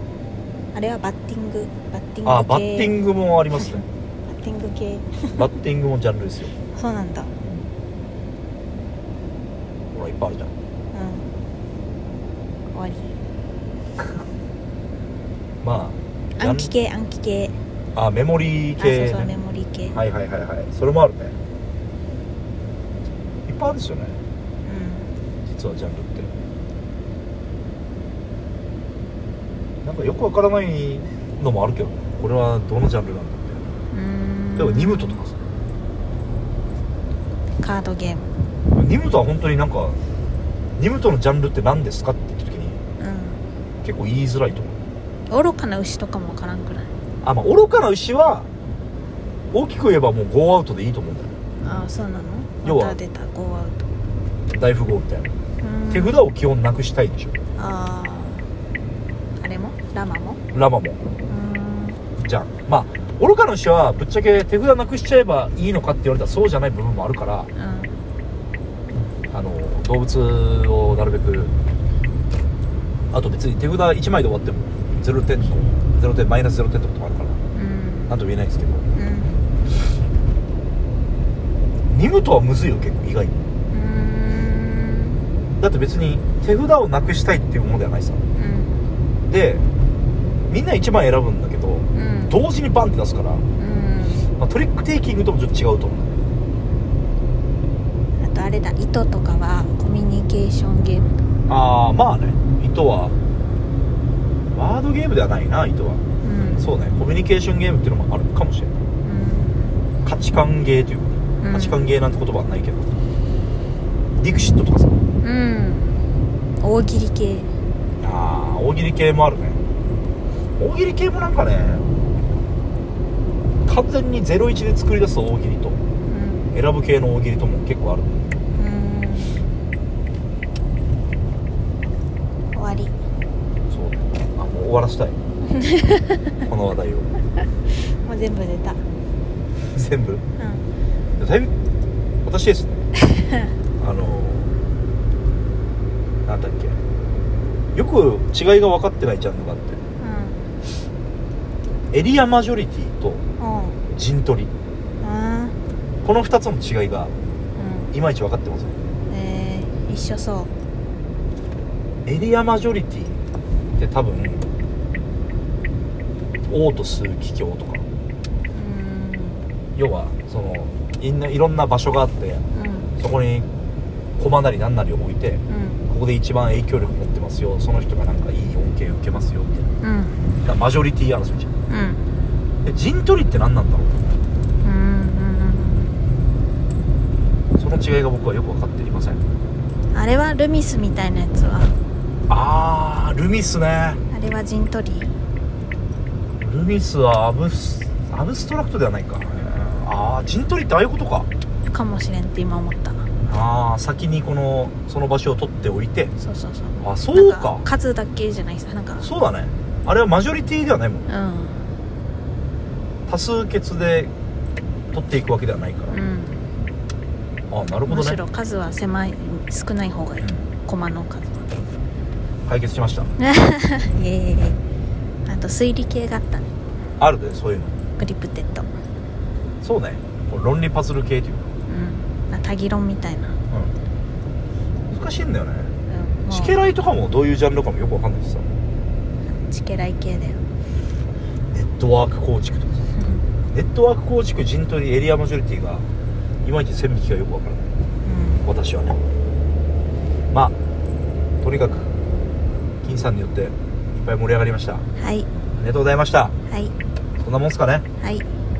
あれはバッティングバッティング系あーバッティングもありますねバッティング系バッティングもジャンルですよそうなんだほらいっぱいあるじゃんうん終わりまあジャ暗ン記系暗記系あメモリーあ系、ね、そうそうメモリー系、はいはいはいはいそれもあるねいっぱいあるんですよねうん実はジャンルってなんかよくわからないのもあるけどねこれはどのジャンルなんだっうーんてでもニムトとかさカードゲームニムトは本当になんかニムトのジャンルって何ですかって言った時に結構言いづらいと思ううん愚かな牛とかもわからんくないあまあ愚かな牛は大きく言えばもうゴーアウトでいいと思うんだよねああそうなの要はまた出たゴーアウト大富豪みたいなうん手札を基本なくしたいでしょあああれもラマもラマもうんじゃんまあ愚かな牛はぶっちゃけ手札なくしちゃえばいいのかって言われたらそうじゃない部分もあるからうんあの動物をなるべくあと別に手札1枚で終わっても0点と0点マイナス0点ってこともあるからうんなんとも言えないんですけどうんニムとはむずいよ結構意外にうーんだって別に手札をなくしたいっていうものではないさうんでみんな1枚選ぶんだけどうん同時にバンって出すから、うんまあトリックテイキングともちょっと違うと思うあとあれだ糸とかはコミュニケーションゲームああまあね糸はワードゲームではないな糸はうんそうねコミュニケーションゲームっていうのもあるかもしれない価値観ゲーというかうん価値観ゲーなんて言葉はないけど、ディクシットとかさうん大喜利系あー大喜利系もあるね大喜利系もなんかね完全に01で作り出す大喜利とうん選ぶ系の大喜利とも結構あるうん終わりそうねあもう終わらせ たいこの話題をもう全部出たうん全部だいぶ私ですねあのなんだっけよく違いが分かってないジャンルがあってエリアマジョリティとうんうん陣取りうんこの2つの違いがういまいち分かってませんんえー、一緒そうエリアマジョリティって多分王と数奇境とかうん要はそのいんないろんな場所があってうんそこに駒なり何なりを置いてうんここで一番影響力持ってますよその人がなんかいい恩恵を受けますよみたいなだうんからマジョリティ争いじゃんうんで陣取りって何なんだろうんううんその違いが僕はよく分かっていませんうんあれはルミスみたいなやつはあールミスねあれは陣取りルミスはアブスアブストラクトではないかああ陣取りってああいうことかかもしれんって今思ったああ先にこのその場所を取っておいてそうそうそうあそうかなん数だけじゃないさなんかそうだねあれはマジョリティではないもんうん多数決で取っていくわけではないから、うんああなるほどむしねろ数は狭い少ない方がいいうん駒の数は解決しましたイエーイあと推理系があったねあるでそういうのグリプテッドそうねこう論理パズル系というか、うんな多義論みたいな、うん、うん、難しいんだよねもうチケライとかもどういうジャンルかもよくわかんないしさチケライ系だよ、ネットワーク構築とかさネットワーク構築陣取りエリアマジョリティがいまいち線引きがよくわからないうん私はねまあとにかく金さんによっていっぱい盛り上がりましたあうん、はいりがとうございましたはいそんなもんすかねはいこ